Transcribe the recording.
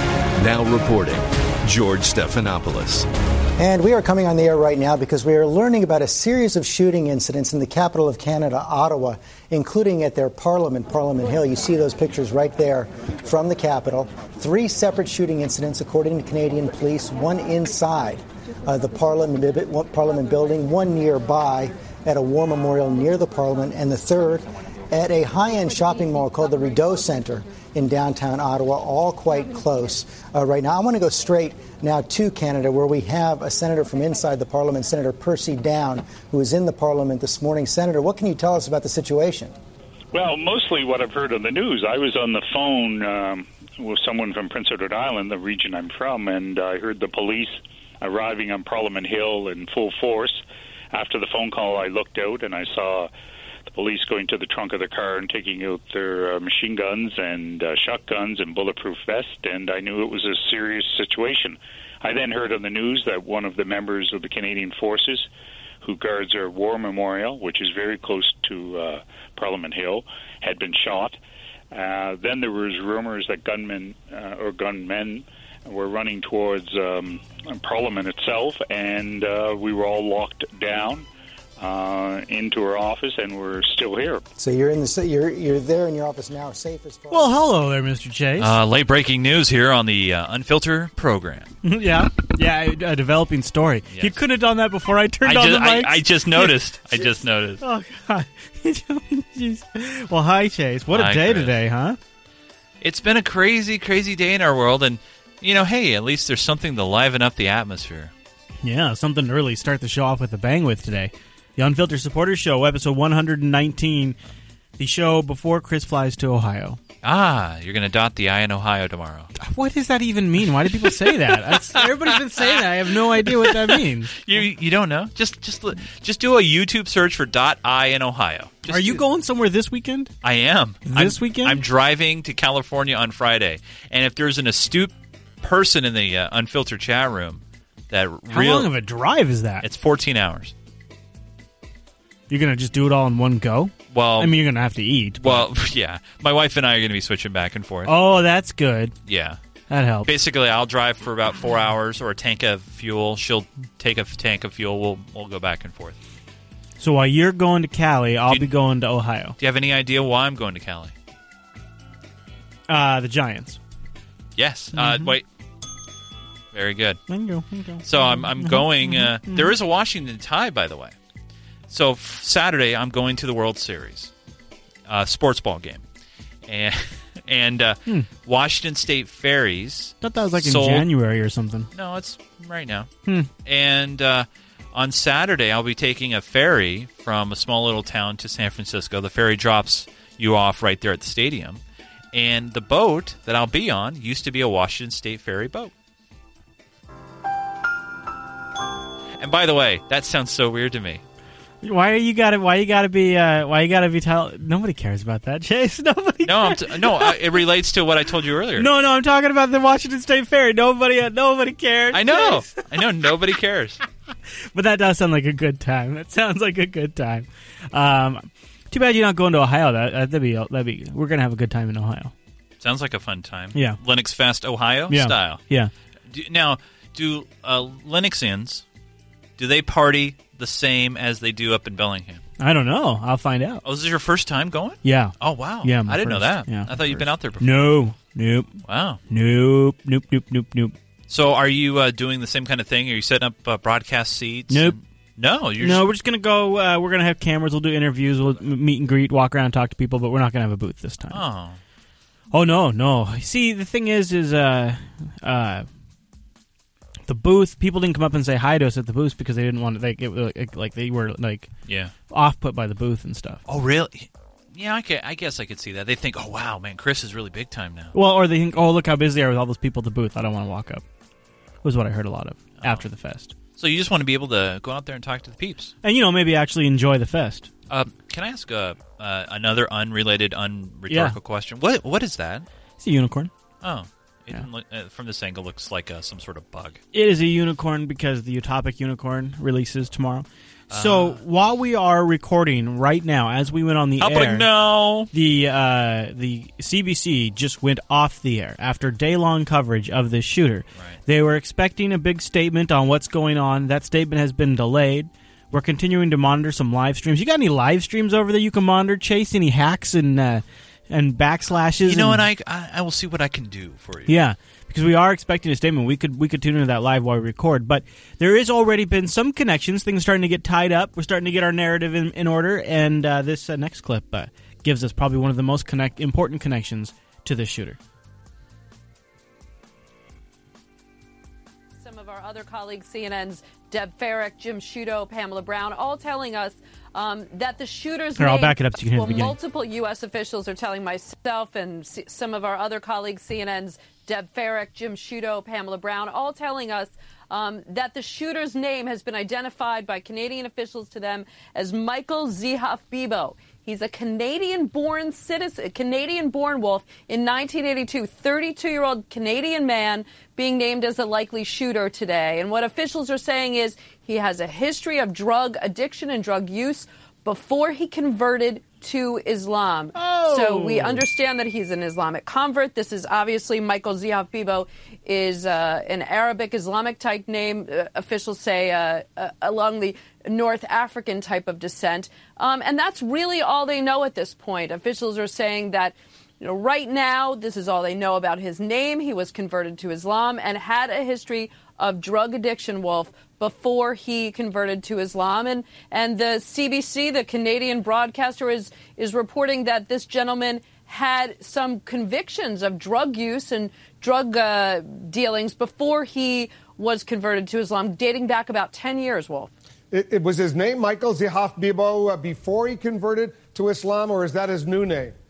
Now reporting, George Stephanopoulos. And we are coming on the air right now because we are learning about a series of shooting incidents in the capital of Canada, Ottawa, including at their parliament, Parliament Hill. You see those pictures right there from the capital. Three separate shooting incidents, according to Canadian police, one inside uh, the parliament, parliament building, one nearby at a war memorial near the parliament, and the third at a high end shopping mall called the Rideau Center in downtown Ottawa, all quite close uh, right now. I want to go straight now to Canada, where we have a senator from inside the parliament, Senator Percy Down, who is in the parliament this morning. Senator, what can you tell us about the situation? Well, mostly what I've heard on the news. I was on the phone um, with someone from Prince Edward Island, the region I'm from, and I heard the police arriving on Parliament Hill in full force. After the phone call, I looked out and I saw the police going to the trunk of the car and taking out their uh, machine guns and uh, shotguns and bulletproof vest, and I knew it was a serious situation. I then heard on the news that one of the members of the Canadian Forces, who guards our war memorial, which is very close to uh, Parliament Hill, had been shot. Uh, then there was rumors that gunmen uh, or gunmen were running towards um, Parliament itself, and uh, we were all locked down uh, into her office, and we're still here. So you're in the you're you're there in your office now, safe as possible. Well, hello there, Mr. Chase. Uh, late breaking news here on the uh, Unfilter program. yeah, yeah, a, a developing story. Yes. You couldn't have done that before I turned I on just, the I, mic. I just noticed. I just noticed. oh God. Jeez. well, hi Chase. What a Hi, day Chris. today, huh? It's been a crazy, crazy day in our world, and you know, hey, at least there's something to liven up the atmosphere. Yeah, something to really start the show off with a bang with today. The Unfiltered Supporters Show, episode 119, the show before Chris flies to Ohio. Ah, you're gonna dot the I in Ohio tomorrow. What does that even mean? Why do people say that? That's- everybody's been saying that. I have no idea what that means. You you don't know? Just just li- just do a YouTube search for dot I in Ohio. Just Are you do- going somewhere this weekend? I am This I'm- weekend? I'm driving to California on Friday, and if there's an astute person in the uh, Unfiltered chat room that How real, long of a drive is that? it's 14 hours. You're gonna just do it all in one go? Well, I mean, you're gonna have to eat. Well, yeah. My wife and I are going to be switching back and forth. Oh, that's good. Yeah. That helps. Basically, I'll drive for about four hours or a tank of fuel. She'll take a f- tank of fuel. We'll we'll go back and forth. So while you're going to Cali, I'll You- be going to Ohio. Do you have any idea why I'm going to Cali? Uh, the Giants. Yes. Mm-hmm. Uh, wait. Very good. Thank you. Thank you. So I'm Mm-hmm. I'm going. Uh, there is a Washington tie, by the way. So f- Saturday, I'm going to the World Series, uh, sports ball game, and and uh, Washington State Ferries. Hmm. Thought that was like in sold- January or something. No, it's right now. And uh, on Saturday, I'll be taking a ferry from a small little town to San Francisco. The ferry drops you off right there at the stadium. And the boat that I'll be on used to be a Washington State Ferry boat. And by the way, that sounds so weird to me. Why you gotta? Why you gotta be? Uh, why you gotta be? Tell- Nobody cares about that, Chase. Nobody. No, I'm t- no, I, it relates to what I told you earlier. no, no. I'm talking about the Washington State Fair. Nobody. Uh, nobody cares. I know, Chase. I know. Nobody cares. But that does sound like a good time. That sounds like a good time. Um, too bad you're not going to Ohio. That uh, that'd be that'd be. We're gonna have a good time in Ohio. Sounds like a fun time. Yeah. Linux Fest, Ohio Yeah. style. Yeah. Do, now, do uh, Linuxians do they party the same as they do up in Bellingham? I don't know. I'll find out. Oh, is this your first time going? Yeah. Oh wow! Yeah, my I didn't know first. that. Yeah, I my thought you'd been out there before. No. Nope. Wow. Nope. Nope. Nope. Nope. Nope. So, are you uh, doing the same kind of thing? Are you setting up uh, broadcast seats? Nope. No, you're no, we're just gonna go. Uh, we're gonna have cameras. We'll do interviews. We'll m- meet and greet, walk around, talk to people. But we're not gonna have a booth this time. Just, oh, Oh no, no. See, the thing is, is uh, uh, the booth. People didn't come up and say hi to us at the booth because they didn't want to. They, it, it, like they were like yeah. off put by the booth and stuff. Oh, really? Yeah, I, ca- I guess I could see that. They think, oh wow, man, Chris is really big time now. Well, or they think, oh look how busy they are with all those people at the booth. I don't want to walk up. Was what I heard a lot of after the fest. So you just want to be able to go out there and talk to the peeps. And you know maybe actually enjoy the fest. Uh, can I ask uh, uh, another unrelated, unrhetorical question? What What is that? It's a unicorn. Oh, it didn't look, uh, from this angle looks like uh, some sort of bug. It is a unicorn because the Utopic Unicorn releases tomorrow. So while we are recording right now, as we went on the air, Happening now. the uh, the CBC just went off the air after day long coverage of this shooter. Right. They were expecting a big statement on what's going on. That statement has been delayed. We're continuing to monitor some live streams. You got any live streams over there you can monitor? Chase any hacks and uh, and backslashes? You know, and and I, I I will see what I can do for you. yeah, because we are expecting a statement. We could we could tune into that live while we record, but there is already been some connections. Things starting to get tied up. We're starting to get our narrative in, in order, and uh, this uh, next clip uh, gives us probably one of the most connect important connections to this shooter. Some of our other colleagues, CNN's Deb Farrick, Jim Sciutto, Pamela Brown, all telling us um, that the shooter's Here, I'll name- back it up so you can hear the well, beginning. multiple U.S. officials are telling myself and C- some of our other colleagues, CNN's Deb Farrick, Jim Sciutto, Pamela Brown, all telling us um, that the shooter's name has been identified by Canadian officials to them as Michael Zihaf Bibo. He's a Canadian-born citizen, Canadian-born wolf in 1982, 32-year-old Canadian man being named as a likely shooter today. And what officials are saying is he has a history of drug addiction and drug use before he converted to Islam. So we understand that he's an Islamic convert. This is obviously Michael Zihaf Bibo is uh, an Arabic Islamic type name. Uh, officials say uh, uh, along the North African type of descent, um, and that's really all they know at this point. Officials are saying that. You know, right now, this is all they know about his name. He was converted to Islam and had a history of drug addiction, Wolf, before he converted to Islam. And, and the CBC, the Canadian broadcaster, is, is reporting that this gentleman had some convictions of drug use and drug uh, dealings before he was converted to Islam, dating back about 10 years, Wolf. It, it was his name, Michael Zihaf Bibo, uh, before he converted to Islam, or is that his new name?